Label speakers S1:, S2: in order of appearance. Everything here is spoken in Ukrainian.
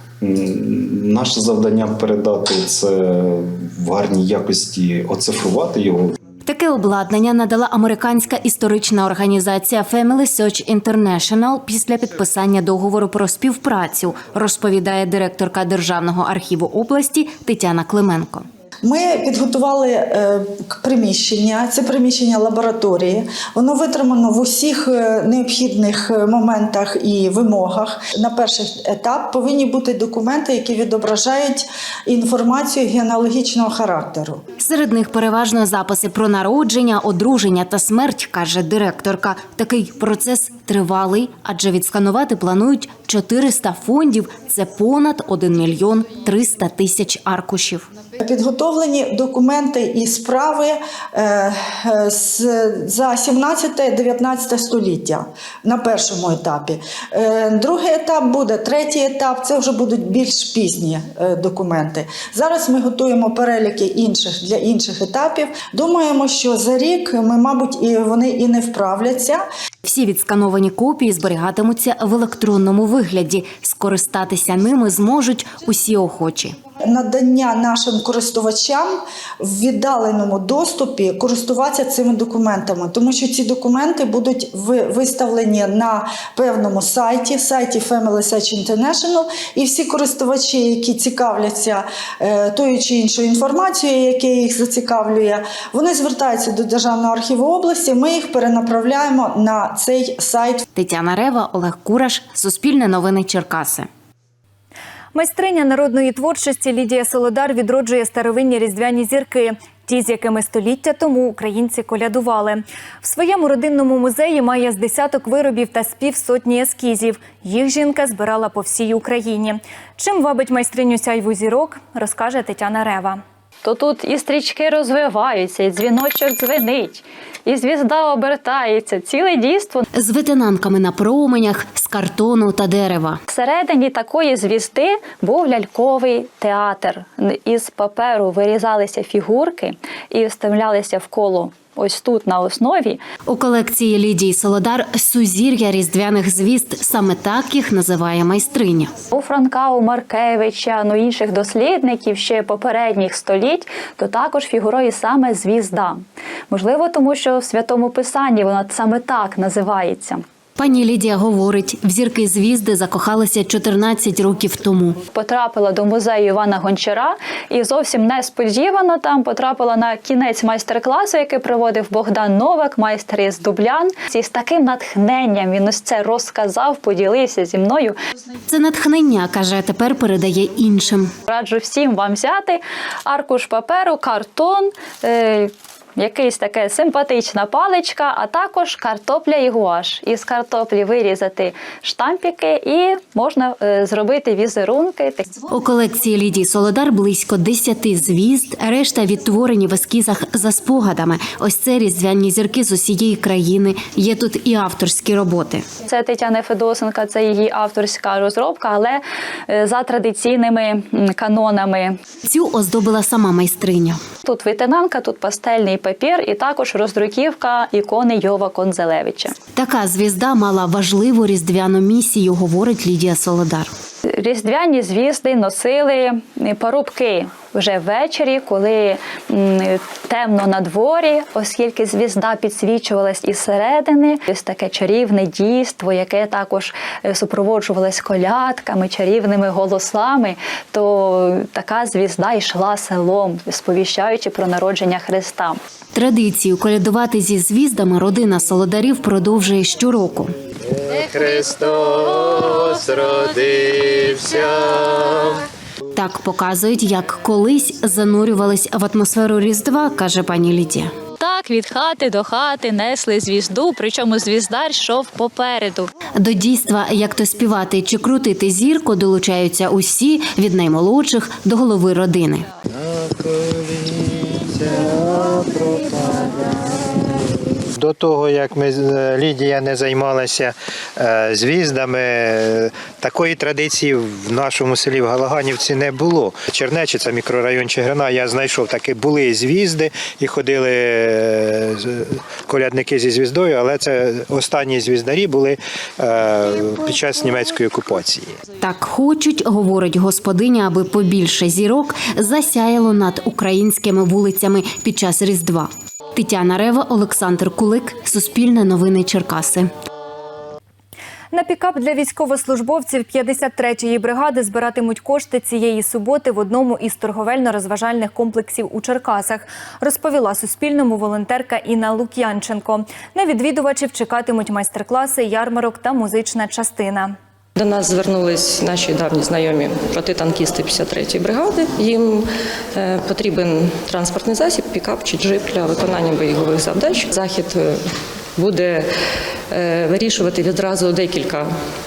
S1: наше завдання передати це в гарній якості, оцифрувати його.
S2: Таке обладнання надала американська історична організація Family Search International після підписання договору про співпрацю, розповідає директорка Державного архіву області Тетяна Клименко.
S3: Ми підготували е, приміщення. Це приміщення лабораторії. Воно витримано в усіх е, необхідних е, моментах і вимогах. На перший етап повинні бути документи, які відображають інформацію генеалогічного характеру.
S2: Серед них переважно записи про народження, одруження та смерть, каже директорка. Такий процес тривалий, адже відсканувати планують 400 фондів. Це понад 1 мільйон 300 тисяч аркушів.
S3: Підготовлені документи і справи е, е, за 17-19 століття на першому етапі. Е, Другий етап буде, третій етап це вже будуть більш пізні документи. Зараз ми готуємо переліки інших для інших етапів. Думаємо, що за рік ми, мабуть, і вони і не вправляться.
S2: Всі відскановані копії зберігатимуться в електронному вигляді. Скористатися ними зможуть усі охочі.
S3: Надання нашим користувачам в віддаленому доступі користуватися цими документами, тому що ці документи будуть ви- виставлені на певному сайті, сайті Family Search International, і всі користувачі, які цікавляться е, тою чи іншою інформацією, яка їх зацікавлює, вони звертаються до Державного архіву області. Ми їх перенаправляємо на цей сайт.
S2: Тетяна Рева, Олег Кураш, Суспільне новини Черкаси.
S4: Майстриня народної творчості Лідія Солодар відроджує старовинні різдвяні зірки. Ті, з якими століття тому українці колядували. В своєму родинному музеї має з десяток виробів та з півсотні ескізів. Їх жінка збирала по всій Україні. Чим вабить майстриню сяйву зірок, розкаже Тетяна Рева.
S5: То тут і стрічки розвиваються, і дзвіночок дзвенить, і звізда обертається, ціле дійство.
S2: З ветенанками на променях, з картону та дерева.
S5: Всередині такої звізди був ляльковий театр. Із паперу вирізалися фігурки і вставлялися в коло ось тут на основі.
S2: У колекції Лідії Солодар сузір'я різдвяних звіст. Саме так їх називає майстриня.
S5: У Франка, у Маркевича, ну інших дослідників ще попередніх століть, то також фігурує саме звізда. Можливо, тому що в святому писанні вона саме так називається.
S2: Пані Лідія говорить, в зірки звізди закохалися 14 років тому.
S5: Потрапила до музею Івана Гончара і зовсім несподівано там потрапила на кінець майстер-класу, який проводив Богдан Новак, майстер із Дублян. І з таким натхненням він ось це розказав, поділився зі мною.
S2: Це натхнення, каже, тепер передає іншим.
S5: Раджу всім вам взяти аркуш паперу, картон. Якийсь таке симпатична паличка, а також картопля і гуаш. Із картоплі вирізати штампики і можна е, зробити візерунки.
S2: У колекції Лідії Солодар близько 10 звізд, решта відтворені в ескізах за спогадами. Ось це різдвяні зірки з усієї країни. Є тут і авторські роботи.
S5: Це Тетяна Федосенка, це її авторська розробка, але е, за традиційними канонами.
S2: Цю оздобила сама майстриня.
S5: Тут витинанка, тут пастельний папір і також роздруківка ікони Йова Конзелевича.
S2: Така звізда мала важливу різдвяну місію, говорить Лідія Солодар.
S5: Різдвяні звізди носили парубки вже ввечері, коли темно на дворі, оскільки звізда підсвічувалась із середини. Ось таке чарівне дійство, яке також е, супроводжувалось колядками, чарівними голосами. То така звізда йшла селом, сповіщаючи про народження Христа.
S2: Традицію колядувати зі звіздами родина Солодарів продовжує щороку.
S6: Христос родився.
S2: Так показують, як колись занурювались в атмосферу Різдва, каже пані Лідія.
S5: Так від хати до хати несли звізду, причому звіздар йшов попереду.
S2: До дійства, як то співати чи крутити зірку, долучаються усі від наймолодших до голови родини.
S7: До того, як ми з- Лідія не займалася е, звіздами, е, такої традиції в нашому селі в Галаганівці не було. Чернечі, це мікрорайон Чигирина, я знайшов таки були звізди і ходили е, колядники зі звіздою, але це останні звіздарі були е, під час німецької окупації.
S2: Так хочуть, говорить господиня, аби побільше зірок засяяло над українськими вулицями під час Різдва. Тетяна Рева, Олександр Кулик, Суспільне новини Черкаси.
S4: На пікап для військовослужбовців 53-ї бригади збиратимуть кошти цієї суботи в одному із торговельно-розважальних комплексів у Черкасах, розповіла Суспільному волонтерка Інна Лук'янченко. На відвідувачів чекатимуть майстер-класи, ярмарок та музична частина.
S8: До нас звернулись наші давні знайомі протитанкісти 53-ї бригади. Їм е, потрібен транспортний засіб, пікап чи джип для виконання бойових завдач. Захід е, буде вирішувати відразу декілька